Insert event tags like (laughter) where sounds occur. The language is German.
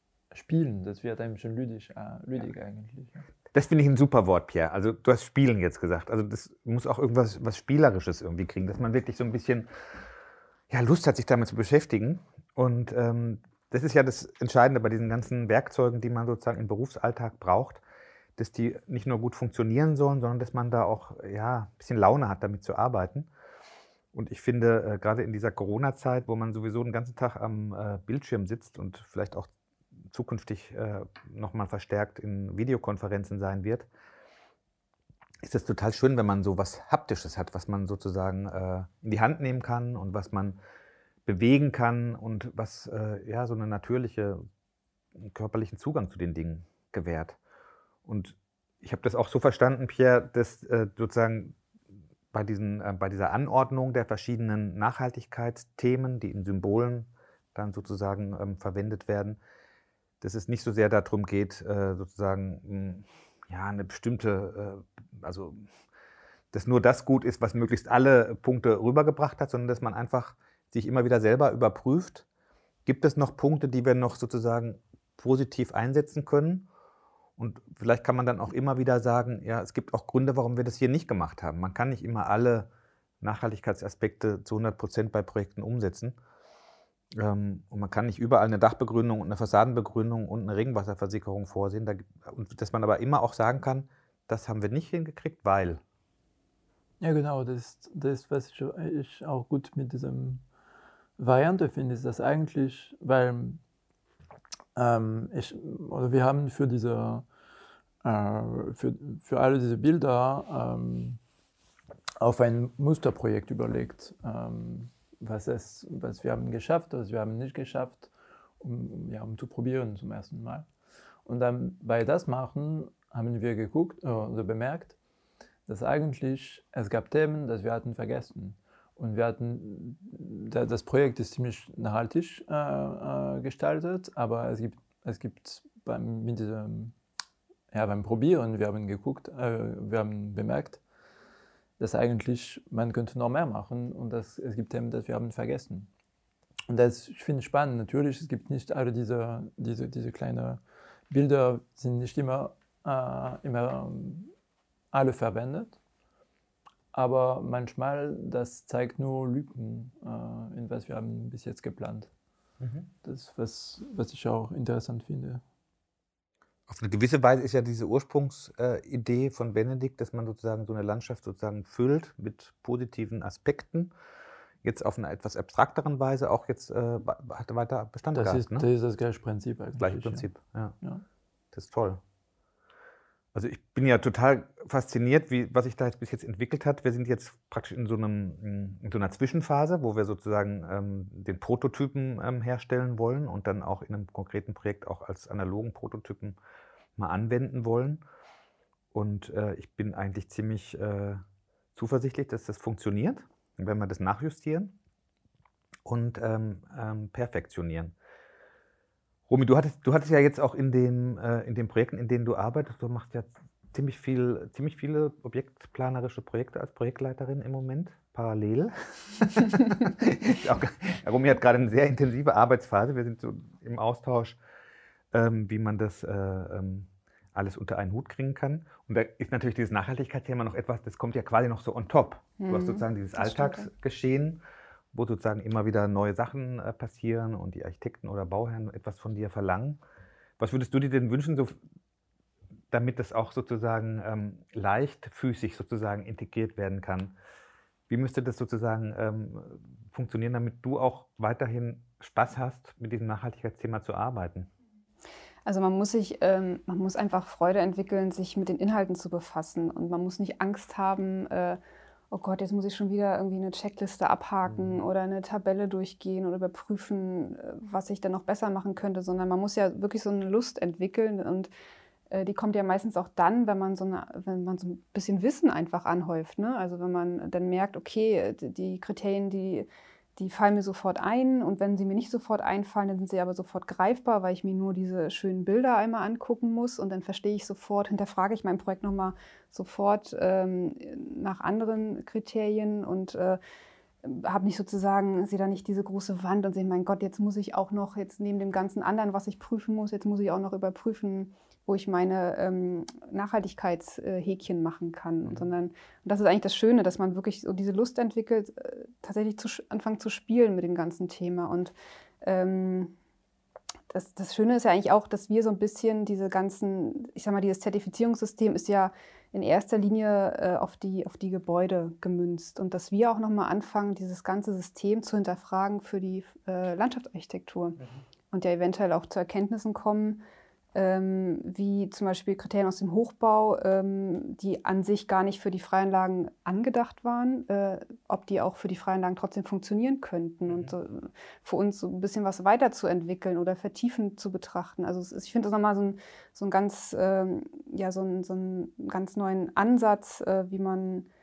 Spielen, das wird einem schon lüdig, äh, lüdig eigentlich. Ja. Das finde ich ein super Wort, Pierre. Also du hast Spielen jetzt gesagt. Also das muss auch irgendwas was Spielerisches irgendwie kriegen, dass man wirklich so ein bisschen ja, Lust hat, sich damit zu beschäftigen. Und ähm, das ist ja das Entscheidende bei diesen ganzen Werkzeugen, die man sozusagen im Berufsalltag braucht, dass die nicht nur gut funktionieren sollen, sondern dass man da auch ja, ein bisschen Laune hat, damit zu arbeiten. Und ich finde, äh, gerade in dieser Corona-Zeit, wo man sowieso den ganzen Tag am äh, Bildschirm sitzt und vielleicht auch zukünftig äh, nochmal verstärkt in Videokonferenzen sein wird, ist es total schön, wenn man so was Haptisches hat, was man sozusagen äh, in die Hand nehmen kann und was man bewegen kann und was äh, ja so einen natürlichen körperlichen Zugang zu den Dingen gewährt. Und ich habe das auch so verstanden, Pierre, dass äh, sozusagen bei, diesen, äh, bei dieser Anordnung der verschiedenen Nachhaltigkeitsthemen, die in Symbolen dann sozusagen ähm, verwendet werden, dass es nicht so sehr darum geht, äh, sozusagen hm, ja, eine bestimmte, äh, also dass nur das gut ist, was möglichst alle Punkte rübergebracht hat, sondern dass man einfach sich immer wieder selber überprüft, gibt es noch Punkte, die wir noch sozusagen positiv einsetzen können? Und vielleicht kann man dann auch immer wieder sagen, ja, es gibt auch Gründe, warum wir das hier nicht gemacht haben. Man kann nicht immer alle Nachhaltigkeitsaspekte zu 100 Prozent bei Projekten umsetzen. Ähm, und man kann nicht überall eine Dachbegrünung und eine Fassadenbegrünung und eine Regenwasserversicherung vorsehen. Und dass man aber immer auch sagen kann, das haben wir nicht hingekriegt, weil. Ja, genau, das, das was ich, auch gut mit diesem Variante finde, ist das eigentlich, weil ähm, ich, oder wir haben für diese, für, für alle diese Bilder ähm, auf ein Musterprojekt überlegt. Ähm, was, es, was wir haben geschafft, was wir haben nicht geschafft, um, ja, um zu probieren zum ersten Mal. Und dann bei das machen haben wir geguckt äh, oder bemerkt, dass eigentlich es gab Themen, das wir hatten vergessen. Und wir hatten, das Projekt ist ziemlich nachhaltig äh, äh, gestaltet, aber es gibt, es gibt beim, mit diesem, ja, beim Probieren, wir haben geguckt, äh, wir haben bemerkt, dass eigentlich man könnte noch mehr machen und dass, es gibt Themen, die wir haben vergessen. Und das ich finde ich spannend. Natürlich, es gibt nicht alle diese, diese, diese kleinen Bilder, sind nicht immer, äh, immer ähm, alle verwendet. Aber manchmal, das zeigt nur Lücken, äh, in was wir haben bis jetzt geplant. Mhm. Das, was, was ich auch interessant finde auf eine gewisse Weise ist ja diese Ursprungsidee äh, von Benedikt, dass man sozusagen so eine Landschaft sozusagen füllt mit positiven Aspekten, jetzt auf einer etwas abstrakteren Weise auch jetzt äh, weiter Bestand das gehabt. Ist, ne? Das ist das gleiche Prinzip eigentlich. Gleiche Prinzip, ja. ja. Das ist toll. Also ich bin ja total fasziniert, wie, was sich da jetzt bis jetzt entwickelt hat. Wir sind jetzt praktisch in so, einem, in so einer Zwischenphase, wo wir sozusagen ähm, den Prototypen ähm, herstellen wollen und dann auch in einem konkreten Projekt auch als analogen Prototypen mal anwenden wollen. Und äh, ich bin eigentlich ziemlich äh, zuversichtlich, dass das funktioniert. Werden wir das nachjustieren und ähm, ähm, perfektionieren. Romy, du hattest, du hattest ja jetzt auch in, dem, äh, in den Projekten, in denen du arbeitest, du machst ja ziemlich, viel, ziemlich viele objektplanerische Projekte als Projektleiterin im Moment, parallel. (laughs) auch, Romy hat gerade eine sehr intensive Arbeitsphase. Wir sind so im Austausch, ähm, wie man das äh, ähm, alles unter einen Hut kriegen kann. Und da ist natürlich dieses Nachhaltigkeitsthema noch etwas, das kommt ja quasi noch so on top. Mhm, du hast mhm, sozusagen dieses Alltagsgeschehen, wo sozusagen immer wieder neue Sachen äh, passieren und die Architekten oder Bauherren etwas von dir verlangen. Was würdest du dir denn wünschen, so, damit das auch sozusagen ähm, leichtfüßig sozusagen integriert werden kann? Wie müsste das sozusagen ähm, funktionieren, damit du auch weiterhin Spaß hast, mit diesem Nachhaltigkeitsthema zu arbeiten? Also man muss sich, ähm, man muss einfach Freude entwickeln, sich mit den Inhalten zu befassen und man muss nicht Angst haben, äh, oh Gott, jetzt muss ich schon wieder irgendwie eine Checkliste abhaken mhm. oder eine Tabelle durchgehen oder überprüfen, äh, was ich dann noch besser machen könnte, sondern man muss ja wirklich so eine Lust entwickeln und äh, die kommt ja meistens auch dann, wenn man so, eine, wenn man so ein bisschen Wissen einfach anhäuft. Ne? Also wenn man dann merkt, okay, die Kriterien, die die fallen mir sofort ein und wenn sie mir nicht sofort einfallen, dann sind sie aber sofort greifbar, weil ich mir nur diese schönen Bilder einmal angucken muss und dann verstehe ich sofort, (laughs) hinterfrage ich mein Projekt nochmal sofort ähm, nach anderen Kriterien und äh, habe nicht sozusagen, sehe da nicht diese große Wand und sehe, mein Gott, jetzt muss ich auch noch, jetzt neben dem ganzen anderen, was ich prüfen muss, jetzt muss ich auch noch überprüfen, wo ich meine ähm, Nachhaltigkeitshäkchen machen kann. Mhm. Sondern, und das ist eigentlich das Schöne, dass man wirklich so diese Lust entwickelt, äh, tatsächlich zu, anfangen zu spielen mit dem ganzen Thema. Und ähm, das, das Schöne ist ja eigentlich auch, dass wir so ein bisschen diese ganzen, ich sag mal, dieses Zertifizierungssystem ist ja in erster Linie äh, auf, die, auf die Gebäude gemünzt und dass wir auch nochmal anfangen, dieses ganze System zu hinterfragen für die äh, Landschaftsarchitektur mhm. und ja eventuell auch zu Erkenntnissen kommen, ähm, wie zum Beispiel Kriterien aus dem Hochbau, ähm, die an sich gar nicht für die Freianlagen angedacht waren, äh, ob die auch für die Freianlagen trotzdem funktionieren könnten mhm. und so, für uns so ein bisschen was weiterzuentwickeln oder vertiefend zu betrachten. Also ist, ich finde das nochmal so ein, so ein ganz, ähm, ja, so ein, so einen ganz neuen Ansatz, äh, wie man